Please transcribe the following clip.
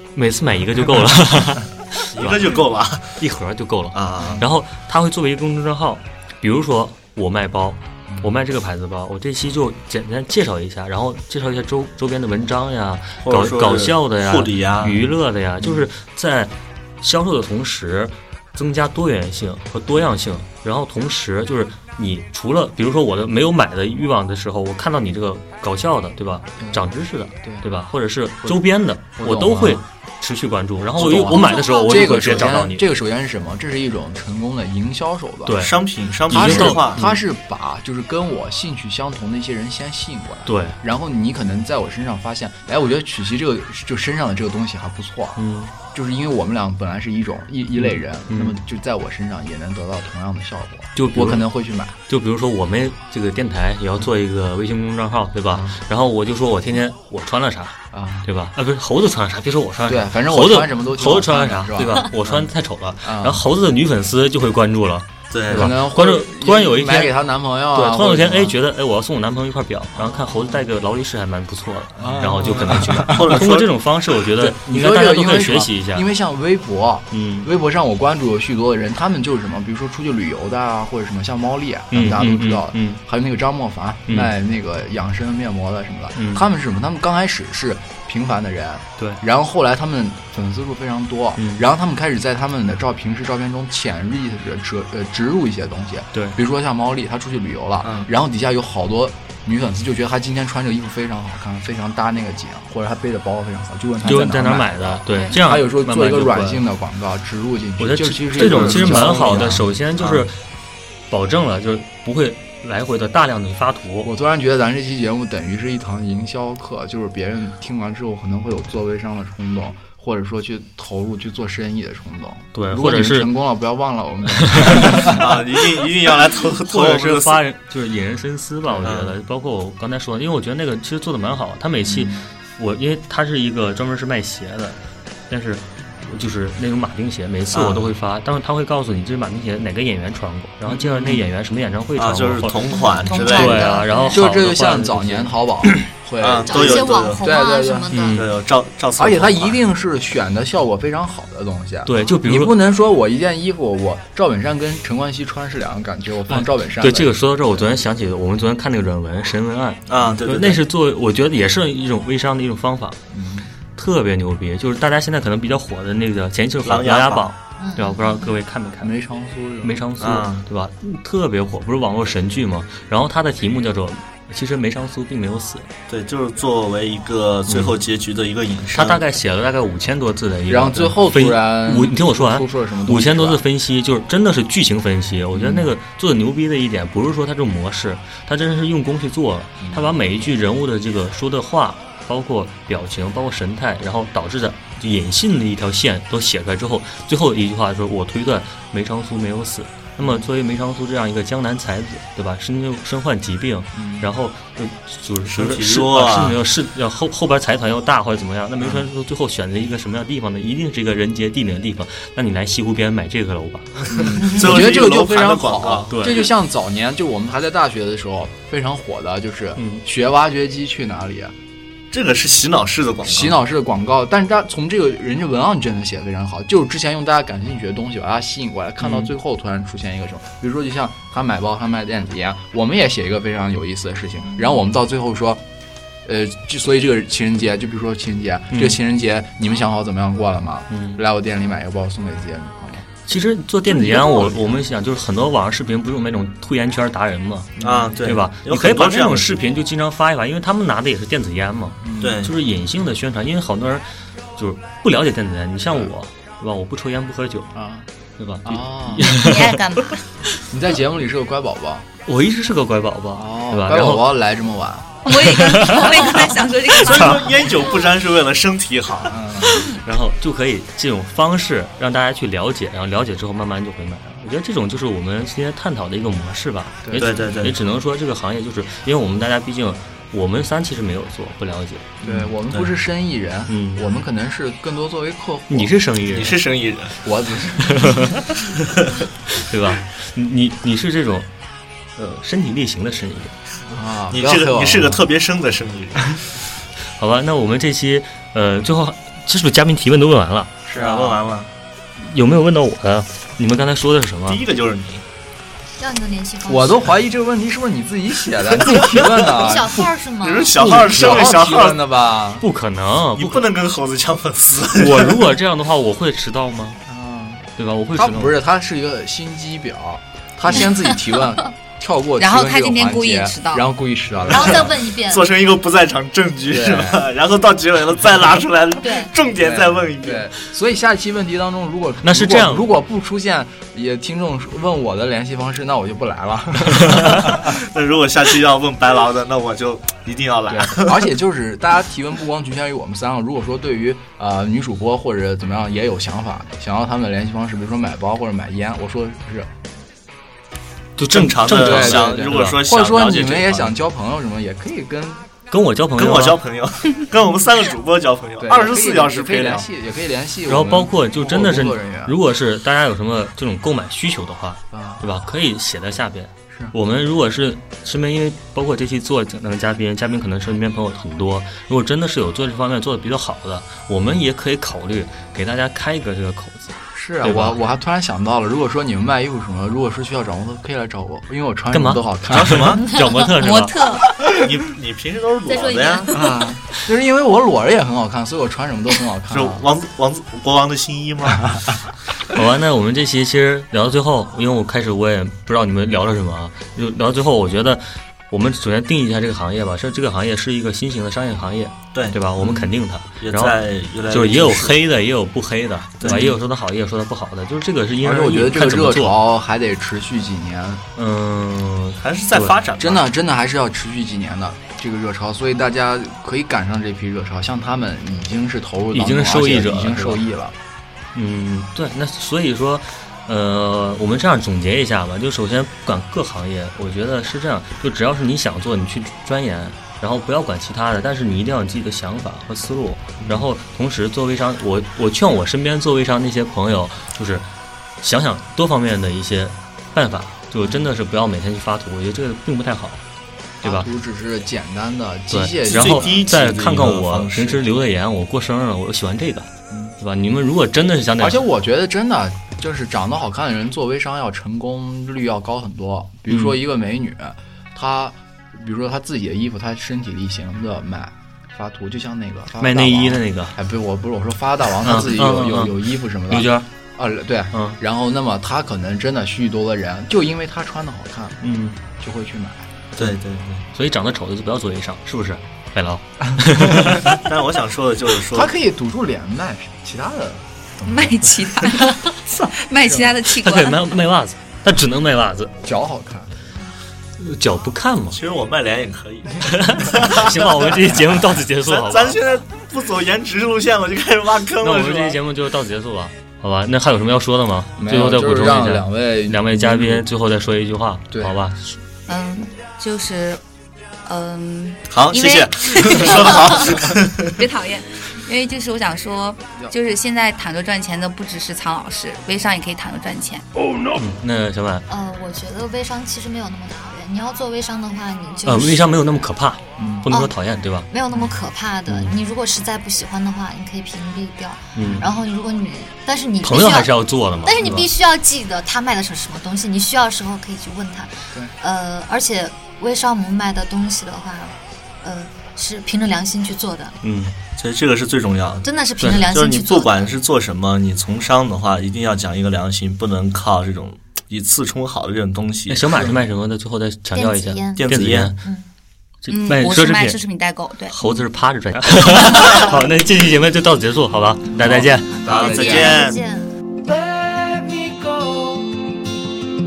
每次买一个就够了， 一个就够了一盒就够了。啊。然后他会作为一个公众账号，比如说我卖包，我卖这个牌子包，我这期就简单介绍一下，然后介绍一下周周边的文章呀，或搞者说是搞笑的呀，护理呀娱乐的呀，嗯就是在销售的同时增加多元性和多样性，然后同时就是你除了比如说我的没有买的欲望的时候，我看到你这个搞笑的，对吧？长知识的，嗯对对吧？或者是周边的，我我懂都了会持续关注，然后我我懂啊又了我买的时候，我这就个会首直先接找到你。这个首先是什么？这是一种成功的营销手段。对商品商品他已是经嗯的到话，他是把就是跟我兴趣相同的一些人先吸引过来，对，然后你可能在我身上发现，哎，我觉得曲奇这个就身上的这个东西还不错，嗯。就是因为我们俩本来是一种一一类人，那么就在我身上也能得到同样的效果，就比如我可能会去买，就比如说我们这个电台也要做一个微信公众账号，对吧？然后我就说我天天我穿了啥，嗯啊，对吧？啊，不是猴子穿了啥，别说我穿了啥，对反正我猴子穿什么都挺好猴子穿了看的啥是，吧对吧？我穿太丑了，嗯然后猴子的女粉丝就会关注了， 对对可吧能关注会哎突然有一天买给她男朋友、啊，对，突然有一天哎，觉得得哎，我要送我男朋友一块表，然后看猴子戴个劳力士还蛮不错的，啊然后就可能去 买。或者说通过这种方式，我觉得你应说该大这家个都因可为以什学么习一下因。为像微博。嗯微博上我关注有许多的人，他们就是什么，比如说出去旅游的啊，或者什么像猫丽，他们嗯大家都知道的，嗯嗯嗯还有那个张莫凡嗯卖那个养生面膜的什么的，嗯他们是什么？他们刚开始是平凡的人，对然后后来他们粉丝数非常多，嗯然后他们开始在他们的照平时照片中潜入一些植呃植入一些东西，对比如说像猫丽，她出去旅游了，嗯然后底下有好多女粉丝就觉得她今天穿这个衣服非常好看，非常搭那个景，或者她背的包非常好，就问她就在在哪哪儿儿买嗯买的？对，这样她有时候慢做一个慢就软会性的广告植入进去，我觉得就这其实是这一种其实小啊蛮好力的。量首先就是保证了，就是不会来回的大量的发图。我突然觉得咱这期节目等于是一堂营销课，就是别人听完之后可能会有做微商的冲动，或者说去投入去做生意的冲动。对如果或者你们是成功了，不要忘了我 们。啊，一定一定要来 投投或我者们这是个发人，就是引人深思吧。我觉得，包括我刚才说的，因为我觉得那个其实做的蛮好。他每期我因为它是一个专门是卖鞋的，但是我就是那种马丁鞋，每次我都会发，但是他会告诉你这马丁鞋哪个演员穿过，然后介绍那演员什么演唱会穿啊，过，就是或同款之类对的，啊，然后就好的这就话像是早年淘宝会，啊找一都些有都有网红对啊对对什么嗯的，对，有照照册同款，而且它一定是选的效果非常好的东西。啊对，就比你如不说。能说我一件衣服，我赵本山跟陈冠希穿是两个感觉，我放赵本山的。对这个说到这儿，我昨天想起我们昨天看那个软文《神文案》，啊，对对，对嗯那是做我觉得也是一种微商的一种方法，特别牛逼。就是大家现在可能比较火的那个前期是《琅琊琅琊榜榜》，对吧？不知道各位看没看？梅长苏是吧梅长苏，啊对吧？特别火，不是网络神剧吗？然后它的题目叫做。其实梅长苏并没有死，对，就是作为一个最嗯后结局的一个引申，他大概写了大概五千多字的一个，然后最后分突然五，你听我说完出，出了什么东西？五千多字是吧分析就是真的是剧情分析。我觉得那个做的牛逼的一点，不是说它这种模式，它真的是用功去做了。他把每一句人物的这个说的话，包括表情，包括神态，然后导致的引信的一条线都写出来之后，最后一句话说：“我推断梅长苏没有死。”那么，作为梅长苏这样一个江南才子，对吧？身身患疾病，然后呃就是身体是弱啊是没有是要后后边财团要大或者怎么样？那梅长苏最后选择一个什么样的地方呢？一定是一个人杰地灵的地方。那你来西湖边买这个楼吧。最后我觉得是一这个楼就非盘的常广好啊告，，对这就像早年就我们还在大学的时候非常火的，就是嗯学挖掘机去哪里啊这个是洗脑式的广告，洗脑式的广告，但是它从这个人家文案真的写的非常好，就是之前用大家感兴趣的东西把它吸引过来，看嗯到最后突然出现一个什么，比如说就像他买包他卖电子烟，我们也写一个非常有意思的事情，然后我们到最后说。呃，就所以这个情人节，就比如说情人节，这个情人节你们想好怎么样过了吗？嗯来我店里买一个包送给自己的女朋友。其实做电子烟，我我们想就是很多网上视频不是有那种吐烟圈达人嘛，啊，对对吧？有你可以很多把这那样种的嗯视频就经常发一发，因为他们拿的也是电子烟嘛，对，就是隐性的宣传。因为很多人就是不了解电子烟，你像我，对吧？我不抽烟不喝酒，啊对吧？哦啊！你爱干 嘛？ 你在节目里是个乖宝宝我一直是个乖宝宝，哦对吧？乖然宝后宝来这么晚，我也刚，我也刚才想说这个 所以说烟酒不沾是为了身体好，然后就可以这种方式让大家去了解，然后了解之后慢慢就会买了。我觉得这种就是我们今天探讨的一个模式吧。对也只对对对也只能说这个行业就是因为我们大家毕竟我们三其实没有做，不了解。对我们不是生意人，嗯我们可能是更多作为客户。你是生意人，你是生意人，我只是对吧？ 你你你是这种，呃，身体力行的生意人，啊，你不要这黑个我你是个特别生的生意人，好吧？那我们这期呃，最后这是不是嘉宾提问都问完了？是啊啊，问完了，有没有问到我的？你们刚才说的是什啊么第？一个就是你，要你的联系方式。我都怀疑这个问题是不是你自己写的，你自己提问小 的，啊号儿是吗你？说小号身为小小提号问，的吧？不可能，你不不可能跟猴子抢粉丝，我如果这样的话，我会迟到吗？嗯，对吧？我会迟他到吗。不是，他是一个心机婊，他先自己提问， 跳过提问这个环节，然后他今天故意迟到然后故意迟到，然后 再问一 遍， 做成一个不在场证据对是吧？然后到结尾了再拉出来对，重点再问一对遍，对，所以下一期问题当中，如果那是如果这样如果不出现也听众问我的联系方式，那我就不来了。那如果下期要问白劳的，那我就一定要来。对， 而且就是大家提问不光局限于我们三个，如果说对于呃女主播或者怎么样也有想法，想要他们的联系方式，比如说买包或者买烟，我说的 是就正常的对对想，对如果说或想者说了解你这们一也块想交朋友什么，也可以跟跟我交朋友，啊跟我啊交，朋友，跟我们三个主播交朋友，对二十四小时也可以陪联聊。系，也可以联系我们然后包括就真的是工作人员，如果是大家有什么这种购买需求的话，啊对吧？可以写在下边。是我们如果是身边，因为包括这期做那个嘉宾，嘉宾可能身边朋友很多。如果真的是有做这方面做的比较好的，我们也可以考虑给大家开一个这个口子。是啊对，吧我我还突然想到了，如果说你们卖衣服什么，如果是需要找模特，可以来找我，因为我穿什干嘛么都好看。什么？找模特是吧？模特，你你平时都是再说裸一的呀遍？，啊， 就是因为我裸着也很好看，所以我穿什么都很好看是啊。王子王子国王的新衣吗？好吧，那我们这期其实聊到最后，因为我开始我也不知道你们聊了什么啊，就聊到最后，我觉得我们首先定义一下这个行业吧，是这个行业是一个新型的商业行业，对嗯对吧？我们肯定它，也然后在越来越就是也有正式黑的，也有不黑的，对吧？对也有说它好，也有说它不好的，就是这个是因而人且而我觉得异，这个看怎么热做。潮还得持续几年，嗯，还是在发展吧，真的真的还是要持续几年的这个热潮，所以大家可以赶上这批热潮。像他们已经是投入当中，已经是受益而者且已了经是吧受益了。嗯，对，那所以说，呃，我们这样总结一下吧，就首先不管各行业，我觉得是这样，就只要是你想做，你去钻研，然后不要管其他的，但是你一定要有自己的想法和思路。然后同时做微商，我我劝我身边做微商那些朋友，就是想想多方面的一些办法，就真的是不要每天去发图，我觉得这个并不太好，对吧？图只啊是简单的机械对，性然后的最低级的再看看一个我方式嗯平时留的言，我过生日了，我喜欢这个，对吧？你们如果真的是想点而且我觉得真的就是长得好看的人做微商要成功率要高很多。比如说一个美女，嗯她比如说她自己的衣服，她身体力行的卖发图，就像那个发卖大内衣王的。那个哎，不，我不是我说发大王，他嗯自己有嗯嗯有嗯有衣服什么刘的娟，啊，对，嗯然后那么他可能真的许许多多人就因为他穿的好看嗯，就会去买。对对对。所以长得丑的就不要做微商，是不是？海老，但是我想说的就是说他，可以堵住脸卖其他的，卖其他 的，卖其他的器他可以官。卖卖袜子，但只能卖袜子，脚好看。脚不看嘛。其实我卖脸也可以。 行吧，我们这期节目到此结束，好咱吧？咱现在不走颜值路线了，就开始挖坑那我了，们是这期吧？节目就到此结束吧，好吧？那还有什么要说的吗？没最后有再就补是充一让下两，位两位嗯嘉宾最后再说一句话，对好吧？嗯，就是，嗯，好，因谢为谢， 说的好。 别讨厌，因为就是我想说，就是现在躺着赚钱的不只是苍老师，微商也可以躺着赚钱。那小满，呃，我觉得微商其实没有那么讨厌。你要做微商的话，你就呃，是微商没有那么可怕，不能说哦讨厌，对吧？没有那么可怕的。你如果实在不喜欢的话，你可以屏蔽掉。嗯，然后如果你，但是你必须朋友还是要做的嘛。但是你对吧必须要记得他卖的是什么东西，你需要的时候可以去问他。对，呃，而且微商我们卖的东西的话，呃，是凭着良心去做的，嗯，其实这个是最重要的。真的是凭着良就是心你去不做的。管是做什么，你从商的话，一定要讲一个良心，不能靠这种以次充好的这种东西那。小满是卖什么的？最后再强调一下，电子烟电子子烟烟，嗯这嗯卖，我奢是侈卖品奢。侈品代购，对。猴子是趴着赚钱。 好，那这期节目就到此结束，好吧？大家再见。好，啊再再见。见。 let me go.